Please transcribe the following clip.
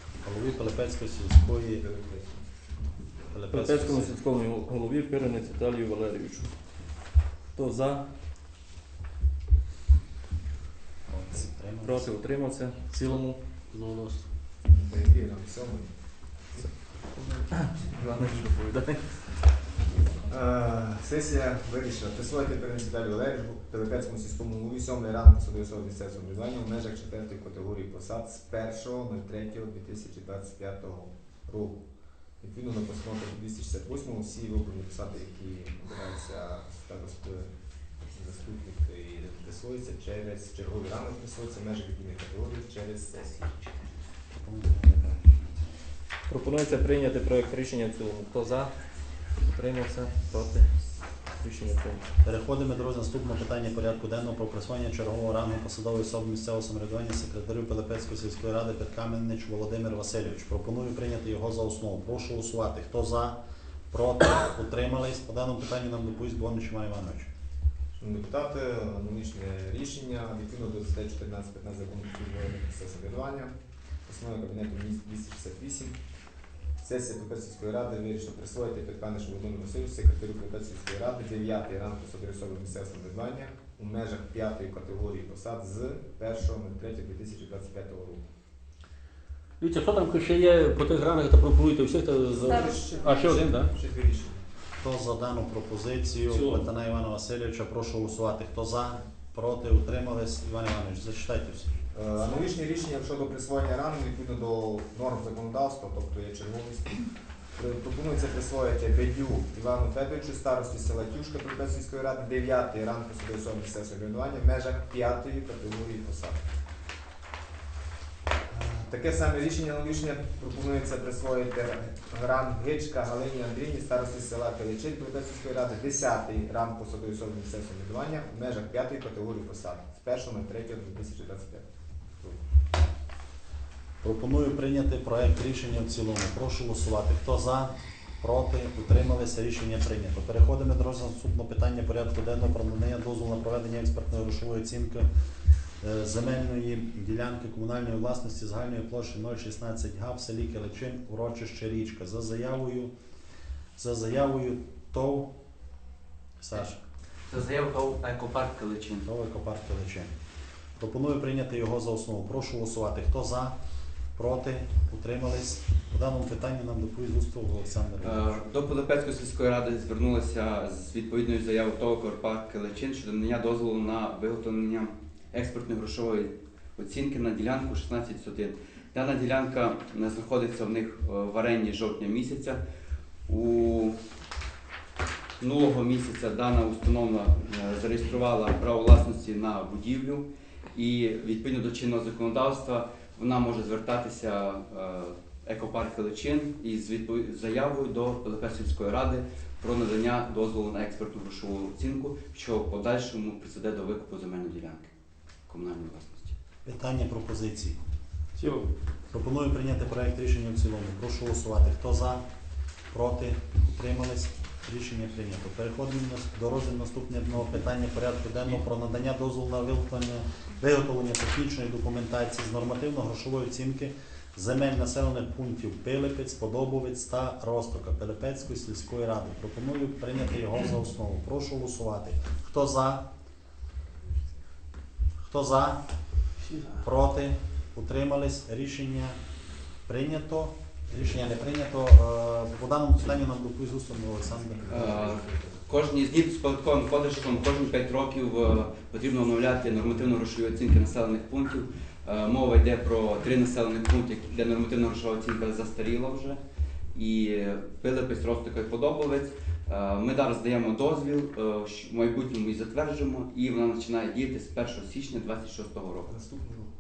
голови Пилипецької сільської Пилипецькому сільському голові Пиринець Віталію Валерійовичу. Хто за, проти утримався. В цілому Іванович доповідає. Е, Сесія вирішила присвоїти Пиринці Віталію Валерійовичу Пилипецькому сільському голові сьомий ранку посадової особи місцевого самоврядування в межах четвертої категорії посад з 1.03.2025 року. Відповідно до постанови 268 всі вибрані посади, які обираються старости заступники і присвоюються через чергові ранок присвоюються в межах відповідних категорій через сесію. Пропонується прийняти проект рішення в цілому. Хто за, утримався, проти. Рішення прийнято. Переходимо до наступного питання порядку денного про присвоєння чергового рангу посадової особи місцевого самоврядування секретарю Пилипецької сільської ради Підкаменнич Володимир Васильович. Пропоную прийняти його за основу. Прошу голосувати. Хто за, проти, утримались? По даному питанню нам доповість Бонич Іван Іванович. Шановні депутати, аналогічне рішення відповідно до статті 14-15 закону про місцеве самоврядування, постанови Кабінету міністрів 268. Сесія Пилипецької ради вирішила присвоїти Петканиш Володимиру Васильовичу, секретарю Пилипецької ради, 9 ранку посадової особи місцевого самоврядування у межах 5 категорії посад з 1.03.2025 року. Дивіться, що там ще є по тих гранах, то пропонуєте всіх та за. А ще один, так? Ще дві рішення. Хто за дану пропозицію. Плетена Івана Васильовича, прошу голосувати. Хто за, проти, утримались? Іван Іванович, зачитайте всі. Е, Аналогічне рішення щодо присвоєння рангу відповідно до норм законодавства, тобто є черговість. Е, Пропонується присвоїти Бедю Івану Федоровичу, старості села Тюшка Пилипецької ради, 9 ранг посадової особи місцевого самоврядування в межах 5 категорії посад. Е, Таке саме рішення аналогічне пропонується присвоїти гран Гичка Галині Андрійні, старості села Каличиль Пилипецької ради, 10 ранг посадової особи місцевого самоврядування в межах 5 категорії посад з 1.03.2025. Пропоную прийняти проект рішення в цілому. Прошу голосувати. Хто за, проти, утрималися, рішення прийнято. Переходимо до розгляду наступного питання порядку денного про надання дозволу на проведення експертної грошової оцінки е, земельної ділянки комунальної власності загальної площі 016 га в селі Келечин, урочище Річка. За заявою, за заявою ТОВ Саша. Це заявка у екопарк Каличин. Новий Копарк Келечин. Пропоную прийняти його за основу. Прошу голосувати. Хто за, проти, утримались? По даному питанню нам доповість Густов Олександр. Е, До Пилипецької сільської ради звернулася з відповідною заявою ТОВ «Екопарк Каличин щодо надання дозволу на виготовлення експортної грошової оцінки на ділянку 16 Дана ділянка е, знаходиться в них е, в оренді з жовтня місяця. У минулого місяця дана установа зареєструвала право власності на будівлю і відповідно до чинного законодавства вона може звертатися е, екопарк Каличин із заявою до Пилипецької ради про надання дозволу на експертну грошову оцінку, що в подальшому призведе до викупу земельної ділянки комунальної власності. Питання пропозиції. Цілому. Пропоную прийняти проект рішення в цілому. Прошу голосувати. Хто за, проти, утримались? Рішення прийнято. Переходимо до розгляду наступного питання порядку денного про надання дозволу на виготовлення, виготовлення технічної документації з нормативно-грошової оцінки земель населених пунктів Пилипець, Подобовець та Ростока Пилипецької сільської ради. Пропоную прийняти його за основу. Прошу голосувати. Хто за? Хто за? Проти? Утримались? Рішення прийнято. Рішення не прийнято. Е, По даному питанню нам доповість Густов Олександр. Е, Кожні згідно з податковим кодексом, кожні 5 років е, потрібно оновляти нормативно-грошові оцінки населених пунктів. Мова йде про три населених пункти, де нормативно-грошова оцінка застаріла вже. І Пилипець, Ростика і Подобовець. Ми зараз даємо дозвіл, в майбутньому її затверджуємо, і вона починає діяти з 1 січня 2026 року.